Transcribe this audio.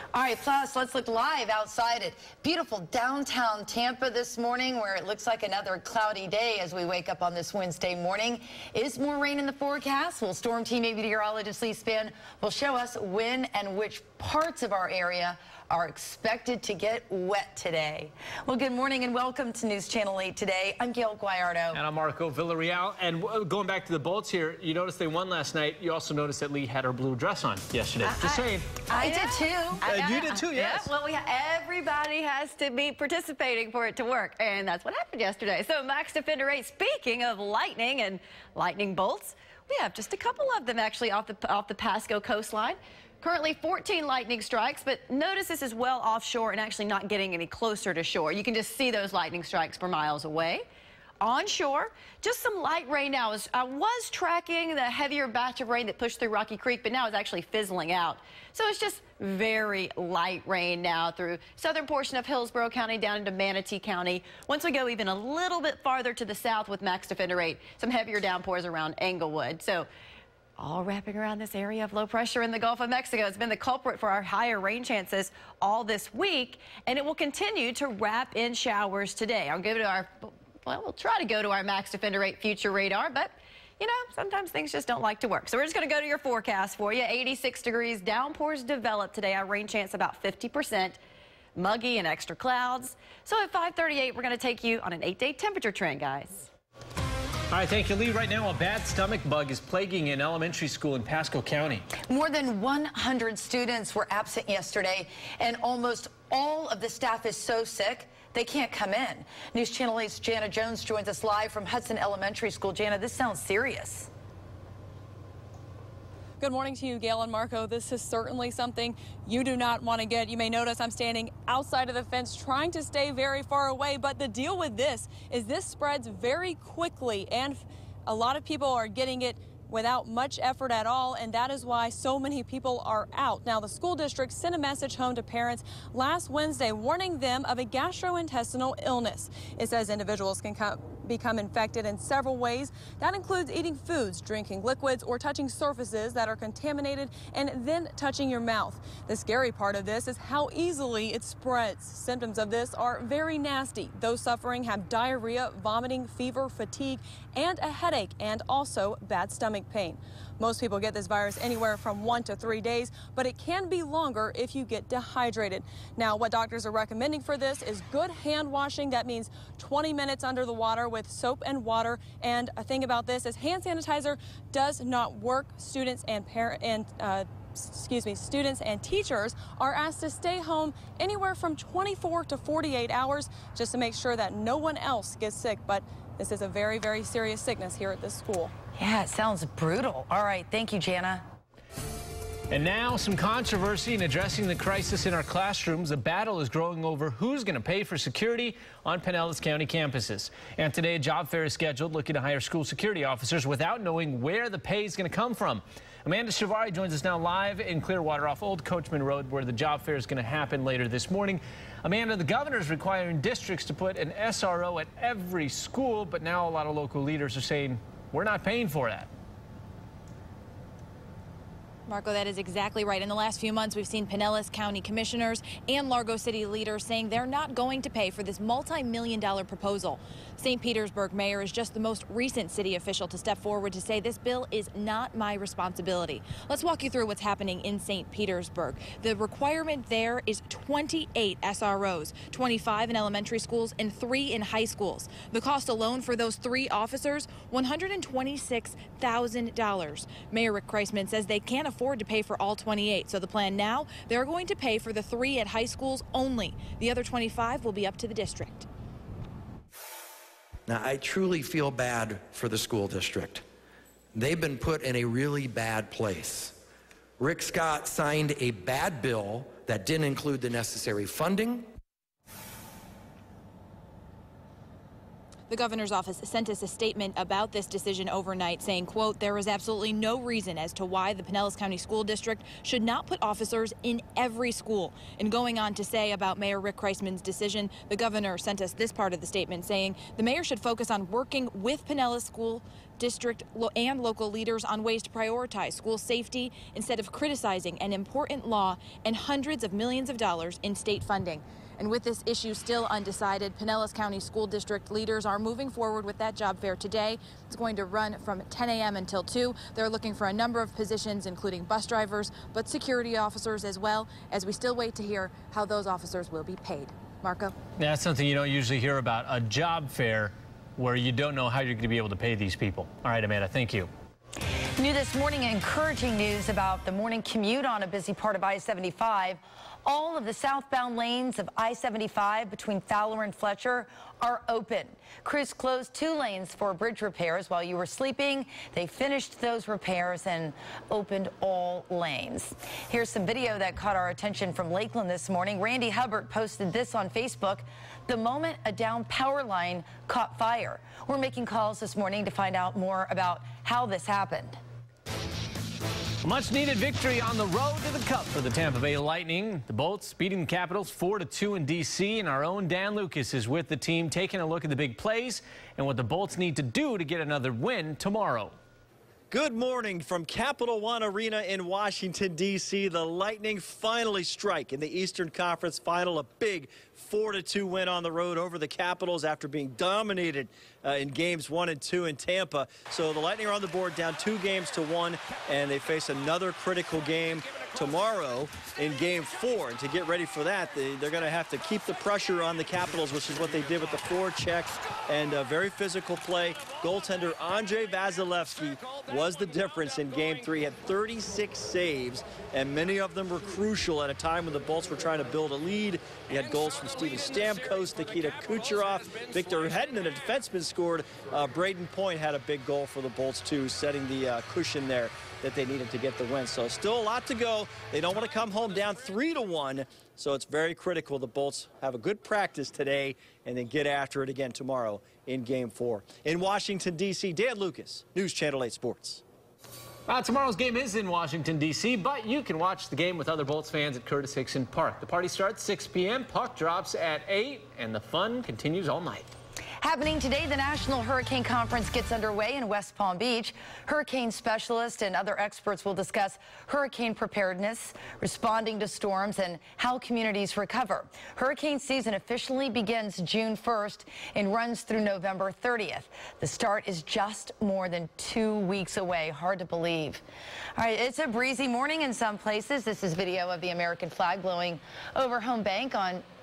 All right, plus let's look live outside at beautiful downtown Tampa this morning where it looks like another cloudy day as we wake up on this Wednesday morning. Is more rain in the forecast? Well, Storm Team meteorologist Leigh Spann will show us when and which parts of our area are expected to get wet today. Well, good morning and welcome to News Channel 8 today. I'm Gayle Guyardo. And I'm Marco Villarreal. And going back to the Bolts here, you noticed they won last night. You also noticed that Leigh had her blue dress on yesterday. I, Just saying. I, I did too. Uh, you did too, yes. Yeah, well, we everybody has to be participating for it to work. And that's what happened yesterday. So Max Defender 8, speaking of lightning and lightning bolts, we have just a couple of them actually off the, off the Pasco coastline. Currently 14 lightning strikes, but notice this is well offshore and actually not getting any closer to shore. You can just see those lightning strikes for miles away. Onshore, just some light rain now. I was tracking the heavier batch of rain that pushed through Rocky Creek, but now it's actually fizzling out. So it's just very light rain now through southern portion of Hillsborough County down into Manatee County. Once we go even a little bit farther to the south with Max Defender 8, some heavier downpours around Englewood. So all wrapping around this area of low pressure in the Gulf of Mexico. It's been the culprit for our higher rain chances all this week, and it will continue to wrap in showers today. I'll give it to our, well, we'll try to go to our Max Defender 8 future radar, but you know, sometimes things just don't like to work. So we're just going to go to your forecast for you. 86 degrees, downpours develop today. Our rain chance about 50%, muggy and extra clouds. So at 538, we're going to take you on an eight-day temperature trend, guys. All right, thank you, Leigh. Right now, a bad stomach bug is plaguing an elementary school in Pasco County. More than 100 students were absent yesterday, and almost all of the staff is so sick they can't come in. News Channel 8's Jana Jones joins us live from Hudson Elementary School. Jana, this sounds serious. Good morning to you, Gayle and Marco. This is certainly something you do not want to get. You may notice I'm standing outside of the fence trying to stay very far away, but the deal with this is this spreads very quickly and a lot of people are getting it without much effort at all, and that is why so many people are out. Now, the school district sent a message home to parents last Wednesday warning them of a gastrointestinal illness. It says individuals can come become infected in several ways. That includes eating foods, drinking liquids, or touching surfaces that are contaminated and then touching your mouth. The scary part of this is how easily it spreads. Symptoms of this are very nasty. Those suffering have diarrhea, vomiting, fever, fatigue, and a headache, and also bad stomach pain. Most people get this virus anywhere from one to three days, but it can be longer if you get dehydrated. Now, what doctors are recommending for this is good hand washing. That means 20 minutes under the water with soap and water. And a thing about this is hand sanitizer does not work. Students and parent and uh, excuse me, students and teachers are asked to stay home anywhere from 24 to 48 hours just to make sure that no one else gets sick. But this is a very, very serious sickness here at this school. Yeah, it sounds brutal. All right, thank you, Jana. And now some controversy in addressing the crisis in our classrooms. A battle is growing over who's going to pay for security on Pinellas County campuses. And today a job fair is scheduled looking to hire school security officers without knowing where the pay is going to come from. Amanda Shivari joins us now live in Clearwater off Old Coachman Road where the job fair is going to happen later this morning. Amanda, the governor is requiring districts to put an SRO at every school, but now a lot of local leaders are saying we're not paying for that. Marco, that is exactly right. In the last few months, we've seen Pinellas County commissioners and Largo City leaders saying they're not going to pay for this multi-million dollar proposal. St. Petersburg mayor is just the most recent city official to step forward to say this bill is not my responsibility. Let's walk you through what's happening in St. Petersburg. The requirement there is 28 SROs, 25 in elementary schools and three in high schools. The cost alone for those three officers, $126,000. Mayor Rick Kriseman says they can't afford to pay for all 28. So the plan now, they're going to pay for the three at high schools only. The other 25 will be up to the district. Now, I truly feel bad for the school district. They've been put in a really bad place. Rick Scott signed a bad bill that didn't include the necessary funding, The governor's office sent us a statement about this decision overnight saying, quote, there is absolutely no reason as to why the Pinellas County School District should not put officers in every school. And going on to say about Mayor Rick Kriseman's decision, the governor sent us this part of the statement saying the mayor should focus on working with Pinellas School district and local leaders on ways to prioritize school safety instead of criticizing an important law and hundreds of millions of dollars in state funding. And with this issue still undecided, Pinellas County School District leaders are moving forward with that job fair today. It's going to run from 10 a.m. until 2. They're looking for a number of positions, including bus drivers, but security officers as well, as we still wait to hear how those officers will be paid. Marco? That's something you don't usually hear about, a job fair where you don't know how you're going to be able to pay these people. All right, Amanda, thank you. New this morning, encouraging news about the morning commute on a busy part of I-75. All of the southbound lanes of I-75 between Fowler and Fletcher are open. Crews closed two lanes for bridge repairs while you were sleeping. They finished those repairs and opened all lanes. Here's some video that caught our attention from Lakeland this morning. Randy Hubbard posted this on Facebook the moment a down power line caught fire. We're making calls this morning to find out more about how this happened. Much needed victory on the road to the cup for the Tampa Bay Lightning. The Bolts beating the Capitals 4 to 2 in D.C. And our own Dan Lucas is with the team taking a look at the big plays and what the Bolts need to do to get another win tomorrow. Good morning from Capital One Arena in Washington, D.C. The Lightning finally strike in the Eastern Conference Final. A big 4-2 win on the road over the Capitals after being dominated uh, in games one and two in Tampa. So the Lightning are on the board down two games to one, and they face another critical game tomorrow in game four. And to get ready for that, they, are going to have to keep the pressure on the Capitals, which is what they did with the forecheck and a very physical play. Goaltender Andrei Vasilevskiy was the difference in game three. Had 36 saves, and many of them were crucial at a time when the Bolts were trying to build a lead. He had goals from Steven Stamkos, Nikita Kucherov, Victor Hedman, and a defenseman, scored. Uh, Brayden Point had a big goal for the Bolts, too, setting the uh, cushion there that they needed to get the win. So still a lot to go. They don't want to come home down 3 to one. So it's very critical the Bolts have a good practice today and then get after it again tomorrow in game four. In Washington, D.C., Dan Lucas, News Channel 8 Sports. Tomorrow's game is in Washington, D.C., but you can watch the game with other Bolts fans at Curtis Hixon Park. The party starts 6 p.m., puck drops at 8, and the fun continues all night. Happening today, the National Hurricane Conference gets underway in West Palm Beach. Hurricane specialists and other experts will discuss hurricane preparedness, responding to storms, and how communities recover. Hurricane season officially begins June 1st and runs through November 30th. The start is just more than two weeks away. Hard to believe. All right, it's a breezy morning in some places. This is video of the American flag blowing over Home Bank on